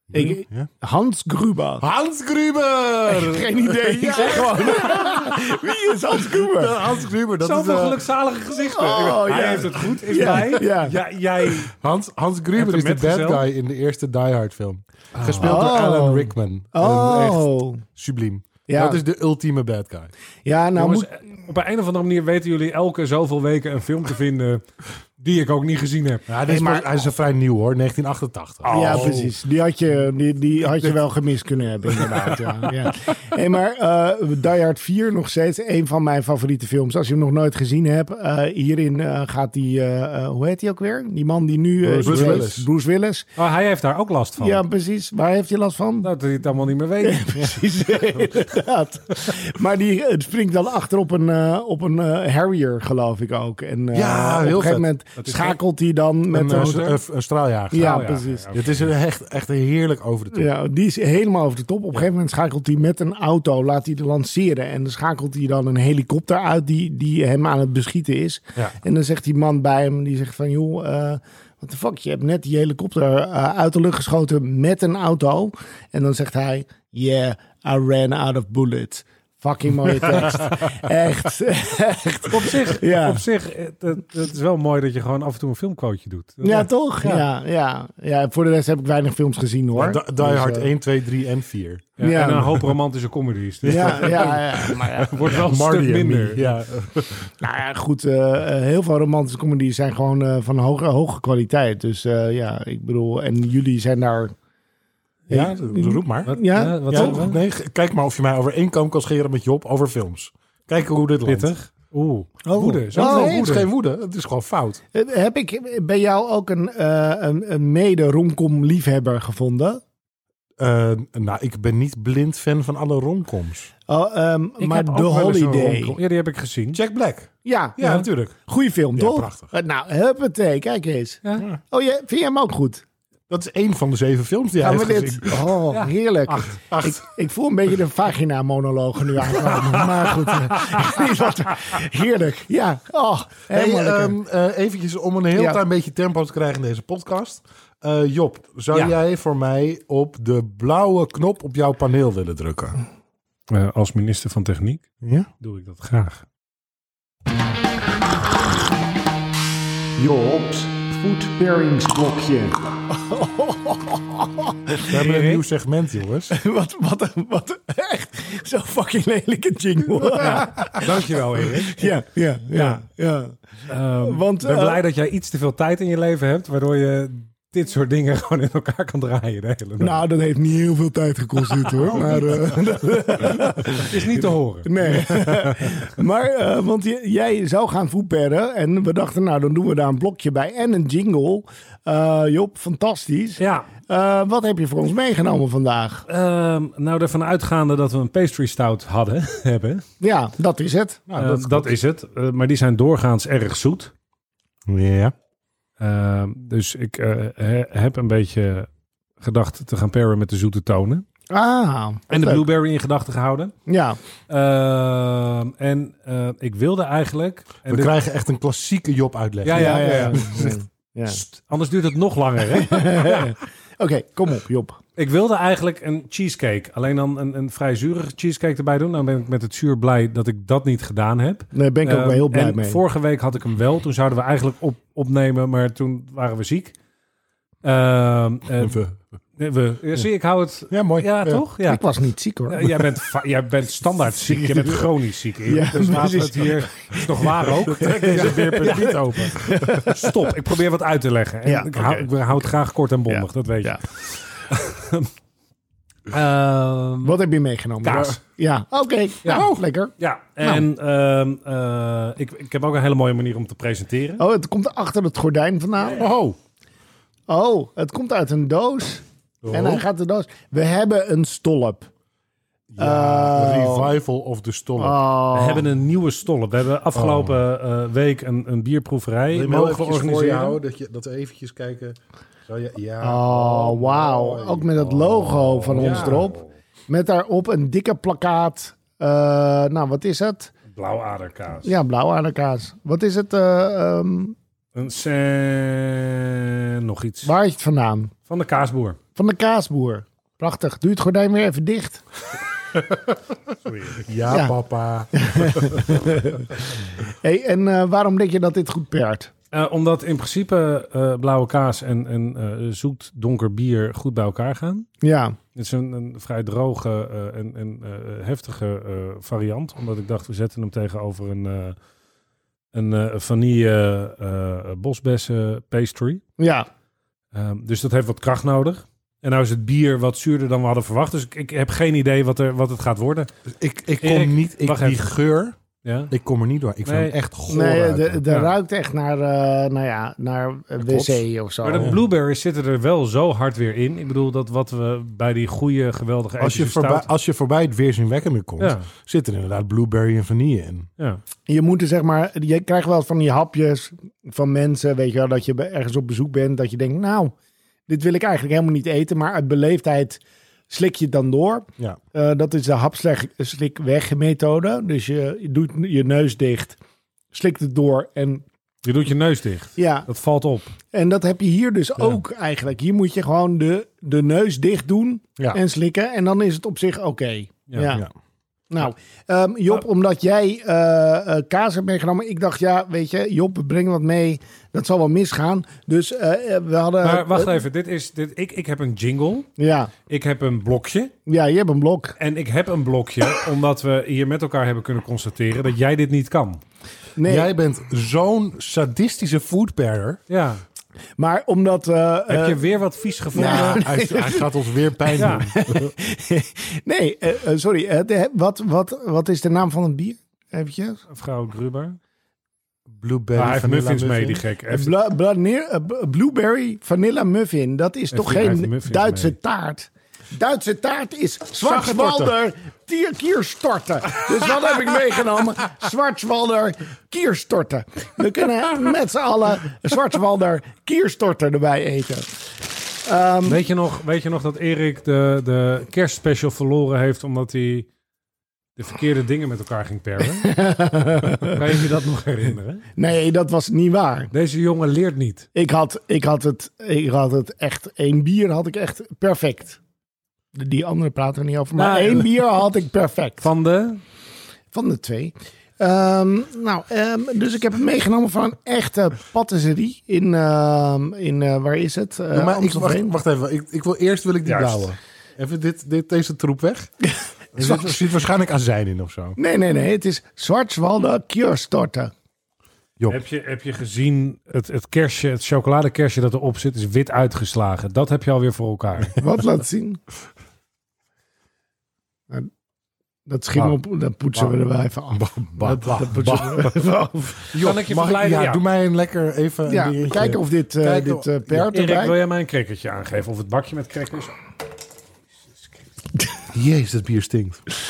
Ik, Ja? Hans Gruber. Hans Gruber! Geen idee. Ik zeg gewoon. Wie is Hans Gruber? Hans Gruber, dat is... Zoveel eh, gelukzalige gezichten. Oh, Hij ja. heeft het goed, is Ja, bij. ja. Ja, jij Hans, Hans Gruber Heeft is de een bad metgezel. guy in de eerste Die Hard film. Gespeeld door Oh. Alan Rickman. En Echt Oh. subliem. Ja. Dat is de ultieme bad guy. Ja, nou Jongens, moet... eh, op een of andere manier weten jullie elke zoveel weken een film te vinden Die ik ook niet gezien heb. Ja, dit is Hey, maar- pas- hij is een vrij nieuw hoor, 1988. Ja, Oh. precies. Die had je, die, die had je wel gemist kunnen hebben, inderdaad. ja. Ja. Hey, maar eh Die Hard 4, nog steeds een van mijn favoriete films. Als je hem nog nooit gezien hebt, eh, hierin eh, gaat die, eh, eh, hoe heet die ook weer? Die man die nu... eh, Bruce is- Willis. Bruce Willis. Oh, hij heeft daar ook last van. Nou, Ja, precies. Waar heeft hij last van? Dat hij het allemaal niet meer weet. Precies, inderdaad. Maar die eh, springt dan achter op een, eh, op een eh, Harrier, geloof ik ook. En, eh, Ja, op heel een gegeven vet. moment Dat is schakelt hij dan met... Een, een- eh, motor. een, een straaljager. ja, Oh, ja, precies. ja, Dit is een echt, echt een heerlijk over de top. Ja, die is helemaal over de top. Op een gegeven moment schakelt hij met een auto, laat hij de lanceren. En dan schakelt hij dan een helikopter uit die, die hem aan het beschieten is. Ja. En dan zegt die man bij hem, die zegt van... joh, eh wat de fuck, je hebt net die helikopter eh, uit de lucht geschoten met een auto. En dan zegt hij, yeah, I ran out of bullets. Fucking mooie tekst. echt, echt. Op zich, Ja. op zich eh, het, het is wel mooi dat je gewoon af en toe een filmquoteje doet. Ja, toch? Ja. Ja. Ja, ja. voor de rest heb ik weinig films gezien, hoor. Die, die Dus, Hard eh, 1, 2, 3 en 4. Ja, Ja. En een hoop romantische comedies. Dus eh, Ja, ja, ja, maar ja. dat wordt wel een Marty stuk en me. minder. Ja. Nou ja, goed. eh, eh, heel veel romantische comedies zijn gewoon eh, van hoge, hoge kwaliteit. Dus eh, ja, ik bedoel, en jullie zijn daar. ja, roep maar. Wat, Ja. eh, wat Ja, zeggen we? nee, g- kijk maar of je mij over één kam kan scheren met Job over films. Kijk hoe dit landt. Pittig. Oeh, woede. Zo Oh, veel nee, het woede. is geen woede. Het is gewoon fout. Eh, Heb ik bij jou ook een, eh, een, een mede-romcom-liefhebber gevonden? Eh, nou, ik ben niet blind fan van alle romcoms. Oh, ehm, Ik maar heb ook The wel eens een romcom. Holiday. Ja, die heb ik gezien. Jack Black. Ja, Ja, Ja. natuurlijk. goede film, Ja, toch? prachtig. Eh, nou, huppatee, kijk eens. Ja. Ja. Oh, jij, vind jij hem ook goed? Dat is één van de zeven films die hij Gaan we heeft dit? gezien. Oh, Ja. heerlijk. Acht. Ik, ik voel een beetje de vagina-monologen nu aankomen. maar goed, eh, niet wat- heerlijk. Ja, oh, helemaal Ah, Hey, lekker. ehm, eh, eventjes om een heel Ja. klein beetje tempo te krijgen in deze podcast. Eh, Job, zou Ja. jij voor mij op de blauwe knop op jouw paneel willen drukken? Eh, als minister van Techniek Ja. doe ik dat graag. Jobs voetberingsblokje. We hebben een nieuw segment, jongens. Wat, wat, wat echt zo fucking lelijke jingle. Ja, Dankjewel, Erik. ja, ja. Ja. Ehm, ja, Want, ik ben eh, blij dat jij iets te veel tijd in je leven hebt, waardoor je dit soort dingen gewoon in elkaar kan draaien de hele dag. Nou, dat heeft niet heel veel tijd gekost dit Oh. hoor. Maar, eh, het is niet te horen. nee. maar, eh, want j- jij zou gaan voetperren. En we dachten, nou, dan doen we daar een blokje bij en een jingle. Eh Job, fantastisch. Ja, Eh, wat heb je voor ons meegenomen vandaag? ehm, nou ervan uitgaande dat we een pastry stout hadden, hebben, Ja, dat is het. Nou, eh, dat, is het. Eh, maar die zijn doorgaans erg zoet. Ehm, Ja. Eh, dus ik eh, he- heb een beetje gedacht te gaan pairen met de zoete tonen. Ah, En de leuk. blueberry in gedachten gehouden. Ja, Eh, en eh, ik wilde eigenlijk... En We dit- krijgen echt een klassieke Job uitleg. Ja, ja, ja. ja. ja. Pst, anders duurt het nog langer, hè? Oké, kom op, Job. Ik wilde eigenlijk een cheesecake. Alleen dan een, een vrij zurige cheesecake erbij doen. Nou ben ik met het zuur blij dat ik dat niet gedaan heb. Daar ben ik ook Ehm, wel heel blij en mee. Vorige week had ik hem wel. Toen zouden we eigenlijk op, opnemen, maar toen waren we ziek. Ehm, eh, we, ja, zie, ik hou het. Ja, mooi. Ja, toch? Ja. eh, Ik was niet ziek hoor. Ja, jij, bent, va- jij bent standaard ziek. Je bent chronisch ziek. Erik. Ja, dus laten we het precies. hier. Is nog waar ook? Trek deze weer ja. niet open. Stop. Ik probeer wat uit te leggen. En Ja, ik, hou, oké. ik hou het graag kort en bondig. Dat weet je. Ja. Ehm, Wat heb je meegenomen? Kaas. Ja, oké. Nou, lekker. Ja, Nou. en ehm, eh, ik, ik heb ook een hele mooie manier om te presenteren. Oh, het komt achter het gordijn vandaan. Oh, Oh, het komt uit een doos. En Oh. hij gaat de doos. We hebben een stolp. ja. Oh. Revival of the Storm. Oh. We hebben een nieuwe stolp. We hebben afgelopen eh, week een, een bierproeverij Wil je me heel mogen eventjes voor je organiseren. houden? Dat, je, dat we eventjes kijken. Zou je, ja. Oh, wauw. mooi. Ook met het logo van Ja. ons erop. Met daarop een dikke plakkaat. Eh, nou, wat is het? Blauwaderkaas. Ja, blauw aan de kaas. Wat is het? eh, ehm, Een sen... Nog iets. waar is het vandaan? Van de kaasboer. Van de kaasboer. Prachtig. Doe het gordijn weer even dicht. Ja, Ja. papa. Hey, en eh, waarom denk je dat dit goed pert? Eh, omdat in principe eh, blauwe kaas en, en eh, zoet donker bier goed bij elkaar gaan. Ja. Het is een, een vrij droge eh, en, en eh, heftige eh, variant. Omdat ik dacht, we zetten hem tegenover een, eh, een eh vanille eh, bosbessen pastry. Ja, Ehm, dus dat heeft wat kracht nodig. En nou is het bier wat zuurder dan we hadden verwacht. Dus ik, ik heb geen idee wat, er, wat het gaat worden. Ik, ik kom Dus Erik, niet... Ik, wacht die even. geur, Ja. ik kom er niet door. Ik vind Nee. hem echt goor nee, ruiken. de, de Ja. ruikt echt naar, eh, nou ja, naar eh, klopt. wc of zo. Maar de blueberries zitten er wel zo hard weer in. Ik bedoel, dat wat we bij die goede, geweldige als, je Epische voorbij, stout- als je voorbij het weerzinwekkende komt, Ja, zit er inderdaad blueberry en vanille in. ja. Je moet er zeg maar, je krijgt wel van die hapjes van mensen, weet je wel, dat je be- ergens op bezoek bent, dat je denkt, nou, dit wil ik eigenlijk helemaal niet eten, maar uit beleefdheid slik je het dan door. Ja. Eh, dat is de hapslik-weg-methode. Dus je, je doet je neus dicht, slikt het door en Je doet je neus dicht. ja, Dat valt op. en dat heb je hier dus ook eigenlijk. Hier moet je gewoon de, de neus dicht doen Ja. en slikken en dan is het op zich oké. Ja, ja. ja. Nou, ehm, Job, omdat jij eh, eh, kaas hebt meegenomen. Ik dacht, ja, weet je, Job, breng wat mee. Dat zal wel misgaan. Dus eh, eh, we hadden... Maar wacht eh, even, dit is, dit, ik, ik heb een jingle. ja. Ik heb een blokje. ja, je hebt een blok. En ik heb een blokje, omdat we hier met elkaar hebben kunnen constateren dat jij dit niet kan. Nee, Jij bent zo'n sadistische foodbearer. Ja. maar omdat... eh, heb je eh, weer wat vies gevonden? Ja, hij, hij gaat ons weer pijn Ja. doen. nee, eh, eh, sorry. eh, de- wat, wat, wat is de naam van het bier? Eventjes. Mevrouw Gruber. Blueberry, Nou, hij heeft vanilla muffins mee, muffin. die gek. Hij heeft- Bla, bla- neer- eh, b- blueberry Vanilla Muffin. Dat is toch Even kijken, geen muffins Duitse mee. taart? Duitse taart is Zwartswalder kierstorten. Dus wat heb ik meegenomen? Zwartswalder kierstorten. We kunnen met z'n allen Zwartswalder kierstorten erbij eten. Weet, je nog, weet je nog dat Erik de, de kerstspecial verloren heeft omdat hij de verkeerde dingen met elkaar ging perren? kan je je dat nog herinneren? Nee, dat was niet waar. Deze jongen leert niet. Ik had, ik had, het, ik had het echt, één bier had ik echt perfect. Die andere praten we niet over. Maar Nou, één bier had ik perfect. Van de... Van de twee. Ehm, nou, ehm, dus ik heb het meegenomen van een echte patisserie in, ehm, in eh, waar is het? Eh, Ja, maar ik, wacht, Amstelveen. wacht even, ik, ik wil eerst wil ik die Juist. blauwe. Even dit, dit, deze troep weg. Er zit, er zit waarschijnlijk azijn in of zo. Nee, nee, nee. Het is Zwartswalde Kierstorten. Heb je, heb je gezien, het, het kerstje, het chocoladekerstje dat erop zit, is wit uitgeslagen. Dat heb je alweer voor elkaar. Wat laat zien? Nou, Dat schiet me Wauw. op. Dat poetsen we er wel even af. Dat, dat poetsen we er wel af. kan ik je Mag ik, verleiden? ja, Ja. doe mij een lekker even een Ja, biertje. kijken of dit, eh, Kijken of- dit eh pert Erik, wil erbij... jij mij een crackertje aangeven? Of het bakje met crackers? Eh, Jezus, dat bier stinkt.